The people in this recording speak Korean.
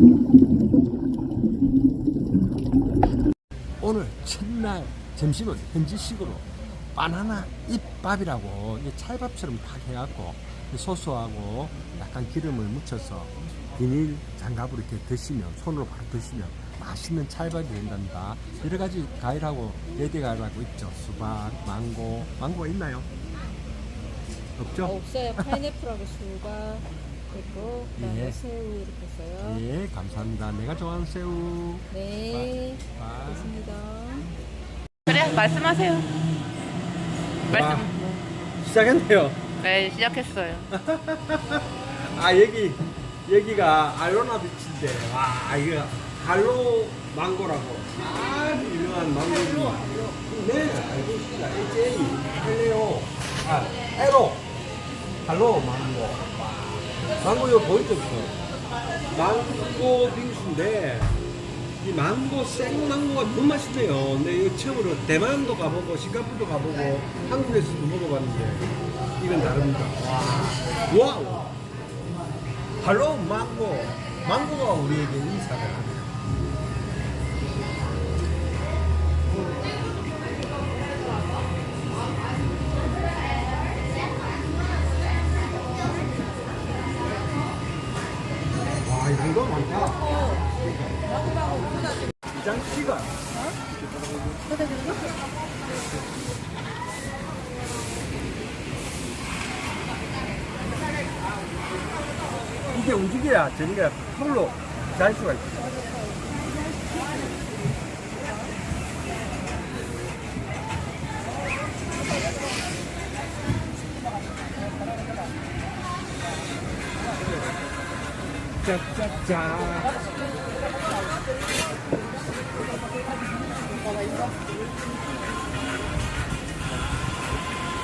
오늘 첫날 점심은 현지식으로 바나나 잎밥이라고 이 찰밥처럼 탁 해갖고 이 소스하고 약간 기름을 묻혀서 비닐 장갑으로 이렇게 드시면 손으로 바로 드시면 맛있는 찰밥이 된답니다. 여러 가지 과일하고 레드 과일하고 있죠. 수박, 망고, 망고가 있나요? 없죠? 없어요. 파인애플하고 수박 있고 그다음에 예. 새우 이렇게 있어요. 예, 감사합니다. 내가 좋아하는 새우. 네. 아. 좋습니다. 그래 말씀하세요. 말씀. 시작했네요. 네 시작했어요. 아 여기 여기가 알로나 비치인데 와 이거 갈로 망고라고 아주 유명한 망고입니다. 네 알고 있습니다. AJ 헬레오 아 에로 갈로 망고 와, 망고 이거 보이죠 망고 빙수인데 이 망고 생망고가 너무 맛있네요. 근데 이거 처음으로 대만도 가보고 싱가포르도 가보고 한국에서도 먹어봤는데 이건 다릅니다. 와 와우. 할로 망고 망고가 우리에게 인사를 하네요 와 이런 거 이게 움직여야 저기가 털로 잘 수가 있어. 짜짜짜. Thank